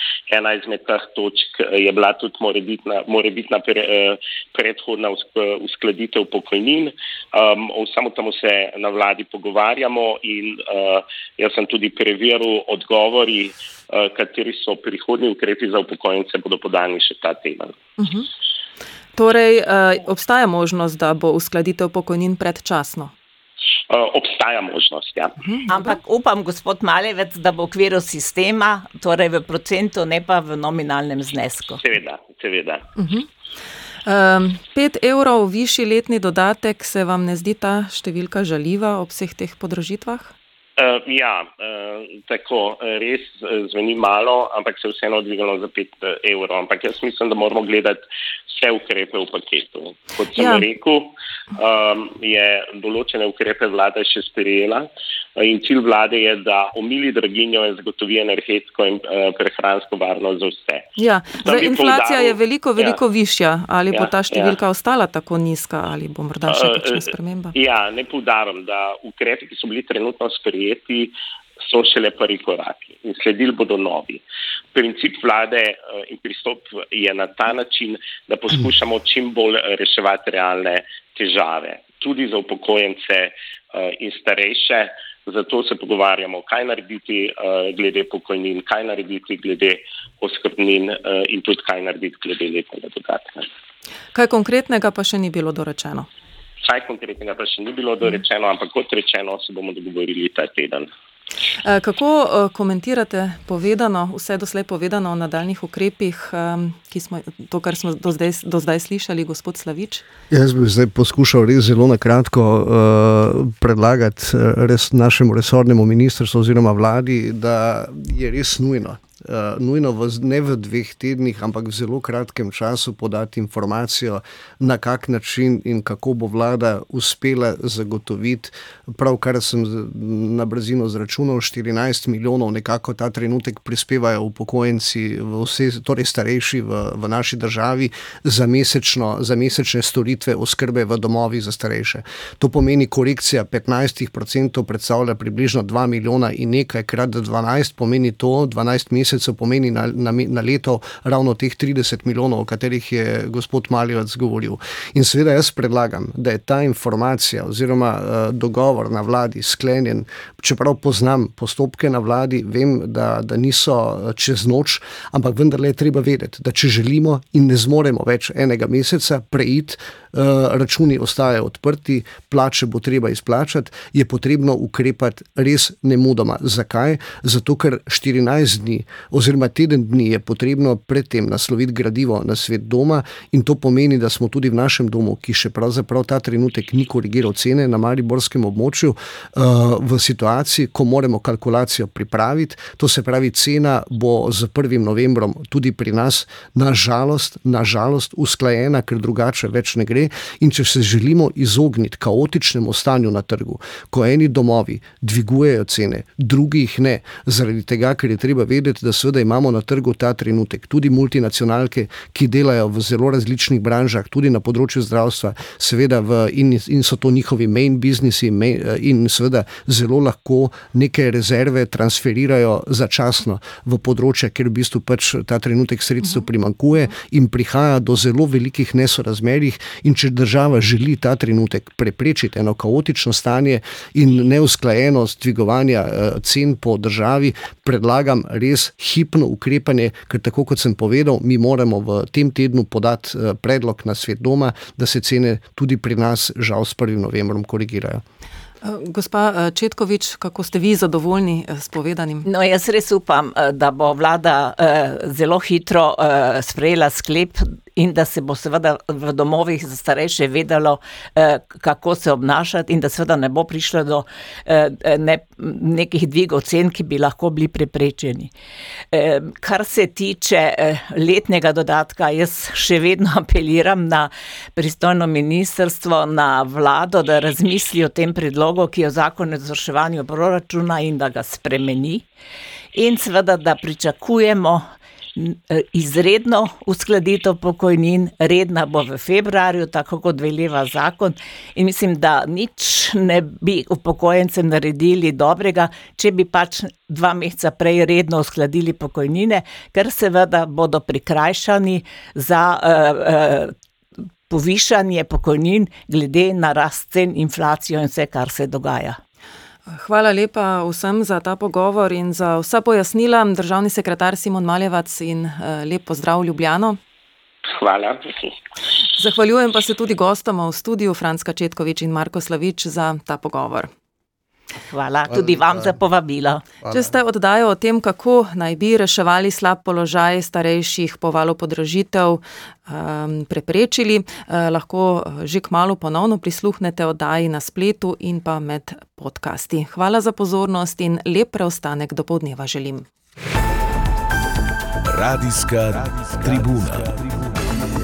Ena izmed teh točk eh, je bila tudi morebitna, morebitna pre, eh, predhodna uskladitev pokojnin. Um, o samo temu se na vladi pogovarjamo in uh, jaz sem tudi preveril odgovori, uh, kateri so prihodni ukrepi za upokojence, bodo podani še ta teden. Uh -huh. Torej, uh, obstaja možnost, da bo uskladitev pokojnin predčasno? Eh, obstaja možnost. Ja. Mhm. Ampak upam, gospod Malevec, da bo v okviru sistema, torej v procentu, ne pa v nominalnem znesku. Seveda, seveda. Uh -huh. um, pet evrov višji letni dodatek, se vam ne zdi ta številka žaljiva ob vseh teh podražitvah? Uh, ja, uh, tako res zveni malo, ampak se je vseeno dvignilo za 5 evrov. Ampak jaz mislim, da moramo gledati vse ukrepe v paketu. Kot sem ja. rekel, um, je določene ukrepe vlada še sprejela in cilj vlade je, da omili draginjo in zagotovi energetsko in uh, prehransko varnost za vse. Ja. Zdaj, inflacija povdaril, je veliko, veliko ja. višja. Ali ja, bo ta številka ja. ostala tako nizka ali bo morda še uh, kakšna sprememba? Ja, ne poudarim, da ukrepe, ki so bili trenutno sprejeti, so šele prvi koraki in sledili bodo novi. Princip vlade eh, in pristop je na ta način, da poskušamo čim bolj reševati realne težave, tudi za upokojence eh, in starejše. Zato se pogovarjamo, kaj narediti eh, glede pokojnin, kaj narediti glede oskrbnin in tudi kaj narediti glede letnega dodatka. Kaj konkretnega pa še ni bilo dorečeno? Kaj konkretnega pa še ni bilo dorečeno, ampak kot rečeno, se bomo dogovorili ta teden. Eh, kako eh, komentirate povedano, vse doslej povedano o nadaljnih ukrepih, smo to, kar smo do zdaj, do zdaj slišali, gospod Slavič? Jaz bi zdaj poskušal res zelo na kratko uh, predlagati res našemu resornemu ministrstvu oziroma vladi, da je res nujno, uh, nujno v, ne v dveh tednih, ampak v zelo kratkem času podati informacijo, na kak način in kako bo vlada uspela zagotoviti, pravkar sem na brzino zračunal, 14 milijonov, nekako ta trenutek prispevajo upokojenci, vse, torej starejši v, v naši državi, za, mesečno, za mesečne storitve oskrbe v domovih za starejše. To pomeni korekcija 15%, predstavlja približno 2 milijona in nekaj krat 12, pomeni to 12 mesecev mesecev pomeni na, na, na leto ravno teh 30 milijonov, o katerih je gospod Maljovac govoril. In seveda jaz predlagam, da je ta informacija oziroma uh, dogovor na vladi sklenjen, čeprav poznam postopke na vladi, vem, da, da niso čez noč, ampak vendarle je treba vedeti, da če želimo in ne zmoremo več enega meseca preiti, računi ostajajo odprti, plače bo treba izplačati, je potrebno ukrepati res nemudoma. Zakaj? Zato, ker 14 dni oziroma teden dni je potrebno predtem nasloviti gradivo na svet doma in to pomeni, da smo tudi v našem domu, ki še pravzaprav ta trenutek ni korigiral cene na mariborskem območju, uh, v situaciji, ko moramo kalkulacijo pripraviti, to se pravi, cena bo z 1. novembrom tudi pri nas, nažalost, nažalost, usklajena, ker drugače več ne gre. In če se želimo izogniti kaotičnemu stanju na trgu, ko eni domovi dvigujejo cene, drugi jih ne, zaradi tega, ker je treba vedeti, da seveda imamo na trgu ta trenutek tudi multinacionalke, ki delajo v zelo različnih branžah, tudi na področju zdravstva, seveda v, in, in so to njihovi main biznisi main, in seveda zelo lahko neke rezerve transferirajo začasno v področje, kjer v bistvu pač ta trenutek sredstev primankuje in prihaja do zelo velikih nesorazmerij. In če država želi ta trenutek preprečiti eno kaotično stanje in neusklajenost dvigovanja uh, cen po državi, predlagam res hipno ukrepanje, ker tako kot sem povedal, mi moramo v tem tednu podati uh, predlog na svet doma, da se cene tudi pri nas, žal, s 1. novembrom korigirajo. Gospa Četkovič, kako ste vi zadovoljni s povedanim? No, jaz res upam, da bo vlada zelo hitro sprejela sklep, in da se bo seveda v domovih za starejše vedelo, eh, kako se obnašati, in da seveda ne bo prišlo do eh, ne, nekih dvigov cen, ki bi lahko bili preprečeni. Eh, kar se tiče letnega dodatka, jaz še vedno apeliram na pristojno ministrstvo, na vlado, da razmisli o tem predlogu, ki je v zakonu o izvrševanju proračuna in da ga spremeni. In seveda, da pričakujemo, izredno uskladitev pokojnin, redna bo v februarju, tako kot veleva zakon. In mislim, da nič ne bi upokojencem naredili dobrega, če bi pač dva meseca prej redno uskladili pokojnine, ker seveda bodo prikrajšani za. Uh, uh, Povišanje pokojnin, glede na rast cen, inflacijo in vse, kar se dogaja. Hvala lepa vsem za ta pogovor in za vsa pojasnila. Državni sekretar Simon Maljevac in eh, lep pozdrav Ljubljano. Hvala. Zahvaljujem pa se tudi gostoma v studiu, Franska Četkovič in Marko Slavič, za ta pogovor. Hvala tudi vam za povabilo. Če ste oddajo o tem, kako naj bi reševali slab položaj starejših po valu podražitev um, preprečili, uh, lahko eh, že k malu ponovno prisluhnete oddaji na spletu in pa med podcasti. Hvala za pozornost in lep preostanek do povdneva želim. Radijska tribuna.